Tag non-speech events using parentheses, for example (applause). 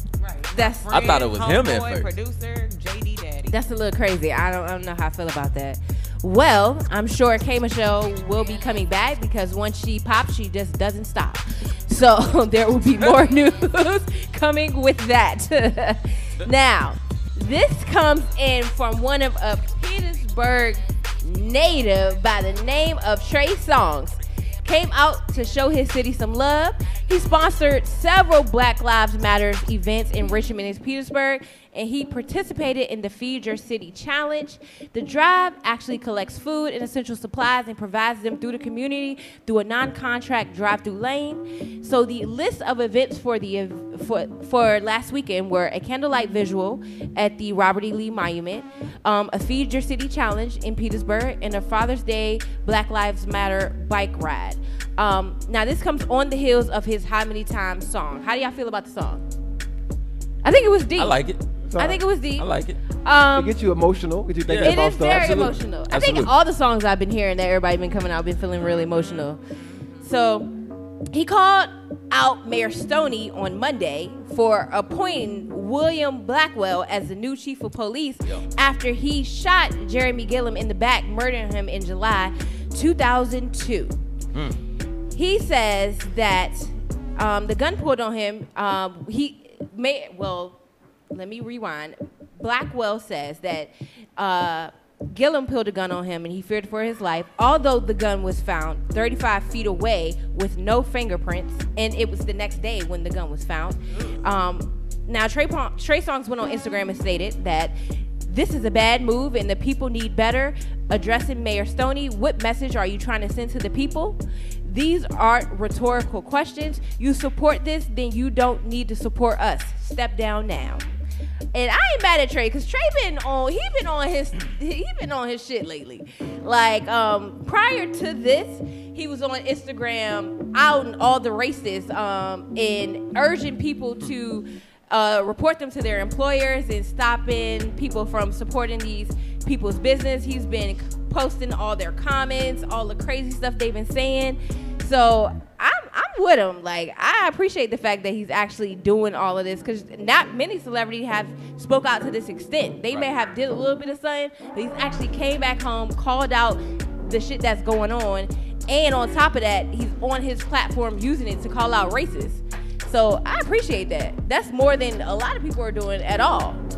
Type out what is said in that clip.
Right. that's I thought it was him at Homeboy, first. Producer, JD Daddy. that's a little crazy. I don't, I don't know how I feel about that. Well, I'm sure K Michelle will be coming back because once she pops, she just doesn't stop. So (laughs) there will be more (laughs) news coming with that. now, this comes in from one of a Petersburg native by the name of Trey Songz. Came out to show his city some love. He sponsored several Black Lives Matter events in Richmond and Petersburg, and he participated in the Feed Your City Challenge. The drive actually collects food and essential supplies and provides them through the community through a non-contract drive-through lane. So the list of events for the for for last weekend were a candlelight visual at the Robert E. Lee Monument, um, a Feed Your City Challenge in Petersburg, and a Father's Day Black Lives Matter bike ride. Um, now this comes on the heels of his "How Many Times" song. How do y'all feel about the song? I think it was deep. I like it. I think it was deep. I like it. Um, It get you emotional, get you thinking Yeah. about is stuff. very Absolutely. emotional. I Absolutely. think all the songs I've been hearing that everybody been coming out, I've been feeling really emotional. So he called out Mayor Stoney on Monday for appointing William Blackwell as the new chief of police after he shot Jeremy Gillum in the back, murdering him in July 2002. He says that um, the gun pulled on him. Um, he may well. Let me rewind. Blackwell says that uh, Gillum pulled a gun on him and he feared for his life. Although the gun was found 35 feet away with no fingerprints, and it was the next day when the gun was found. Um, now Trey, Pon- Trey Songz went on Instagram and stated that this is a bad move and the people need better. Addressing Mayor Stoney, what message are you trying to send to the people? These aren't rhetorical questions. You support this, then you don't need to support us. Step down now. And I ain't mad at Trey because Trey been on he been on his he been on his shit lately. Like um prior to this, he was on Instagram outing all the racists um and urging people to uh, report them to their employers and stopping people from supporting these people's business. He's been posting all their comments, all the crazy stuff they've been saying. So I'm with him. Like I appreciate the fact that he's actually doing all of this because not many celebrities have spoke out to this extent. They may have did a little bit of something, but he's actually came back home, called out the shit that's going on, and on top of that, he's on his platform using it to call out racists. So I appreciate that. That's more than a lot of people are doing at all.